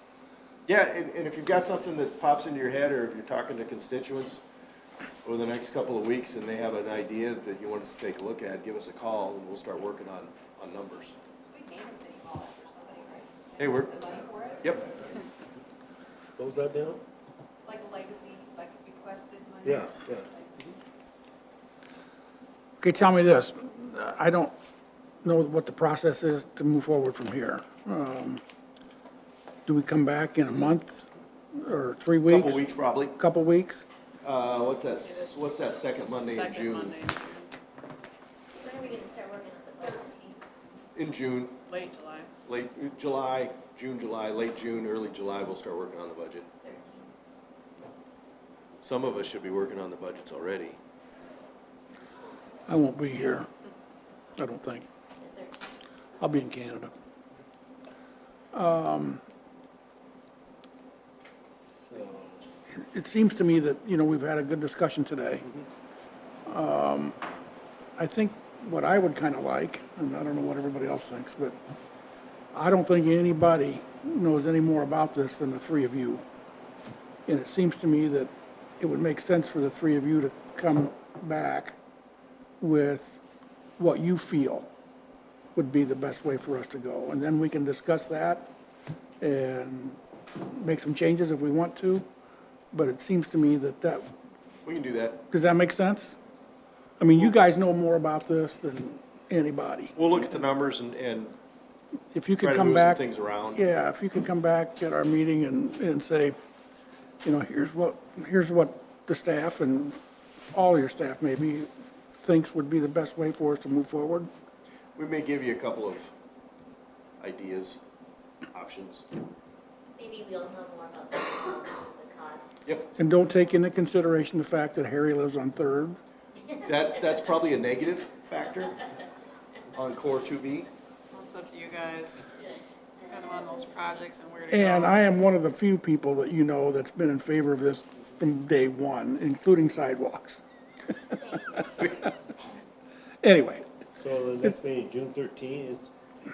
Yeah, and, and if you've got something that pops into your head, or if you're talking to constituents over the next couple of weeks and they have an idea that you want us to take a look at, give us a call and we'll start working on, on numbers. We gave a city hall after somebody, right? Hey, we're- The money for it? Yep. What was that down? Like a legacy, like requested money? Yeah, yeah. Like, Okay, tell me this. I don't know what the process is to move forward from here. Um, Do we come back in a month or three weeks? Couple weeks probably. Couple weeks? Uh, what's that, what's that second Monday in Second June? Monday in June, When are we gonna start working on the budget? In June, late July. late July, June, July, late June, early July, we'll start working on the budget. Thirteen. Some of us should be working on the budgets already. I won't be here, I don't think. the thirteen. I'll be in Canada. Um, So, It seems to me that, you know, we've had a good discussion today. Um, I think what I would kind of like, and I don't know what everybody else thinks, but I don't think anybody knows any more about this than the three of you. And it seems to me that it would make sense for the three of you to come back with what you feel would be the best way for us to go. And then we can discuss that and make some changes if we want to. But it seems to me that that, We can do that. does that make sense? I mean, you guys know more about this than anybody. We'll look at the numbers and, and If you Try could to come move some back. things around. Yeah, if you could come back at our meeting and, and say, you know, here's what, here's what the staff and all your staff maybe thinks would be the best way for us to move forward. we may give you a couple of ideas, options. Maybe we'll know more about the the cost. Yep, And don't take into consideration the fact that Harry lives on Third. that, that's probably a negative factor on core two B. Well, It's up to you guys. Kind of on those projects and where to go. And I am one of the few people that you know that's been in favor of this from day one, including sidewalks. Anyway, so the next meeting, June thirteen is,